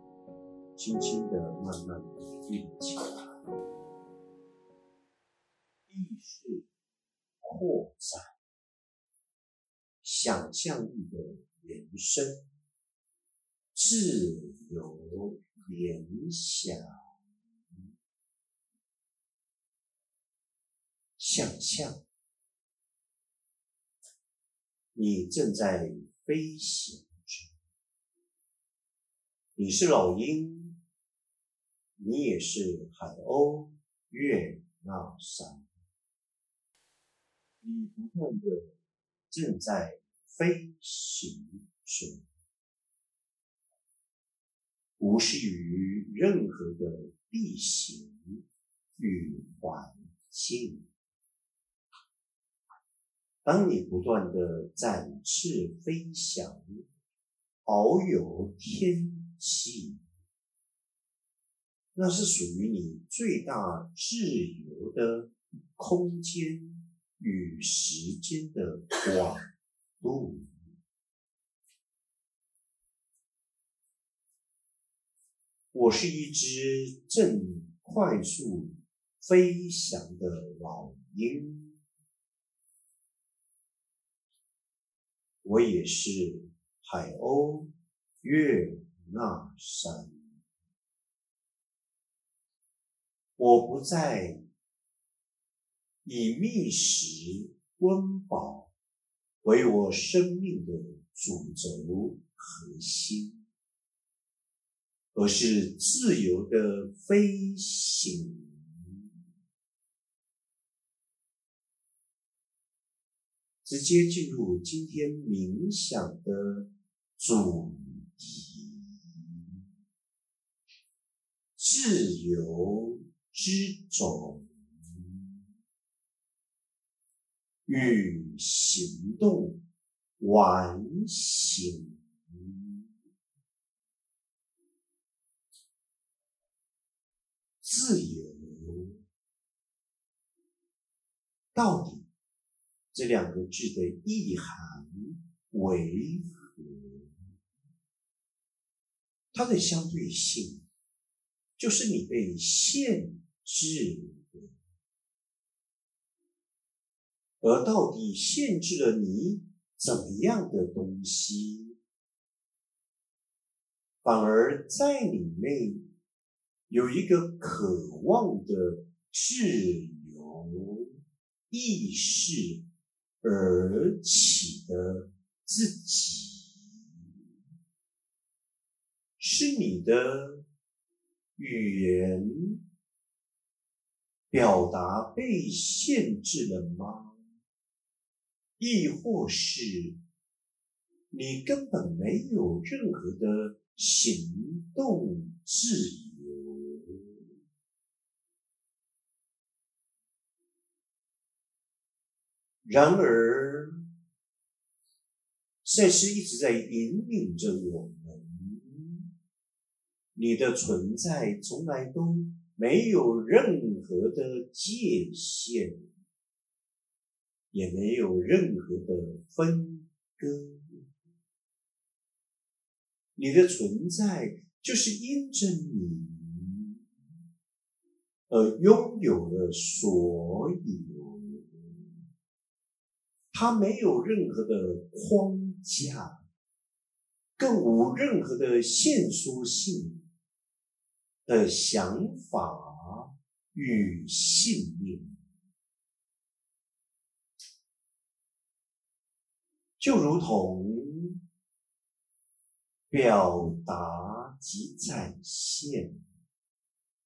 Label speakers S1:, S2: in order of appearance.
S1: 轻轻的、慢慢的运起来。意识扩展，想象力的延伸，自由联想，想象你正在飞行着，你是老鹰，你也是海鸥、月、那山。你不断的正在飞行中，无视于任何的地形与环境。当你不断的展翅飞翔，遨游天际，那是属于你最大自由的空间。与时间的广度。我是一只正快速飞翔的老鹰，我也是海鸥月那山，我不再。以觅食温饱为我生命的主轴核心，而是自由的飞行。直接进入今天冥想的主题：自由之种。与行动完形，自由到底这两个字的意涵为何？它的相对性就是你被限制。而到底限制了你怎么样的东西？反而在里面有一个渴望的自由意识而起的自己，是你的语言表达被限制了吗？亦或是你根本没有任何的行动自由。然而，赛斯一直在引领着我们。你的存在从来都没有任何的界限。也没有任何的分割，你的存在就是因着你而拥有了所有，它没有任何的框架，更无任何的限缩性的想法与信念。就如同表达及展现，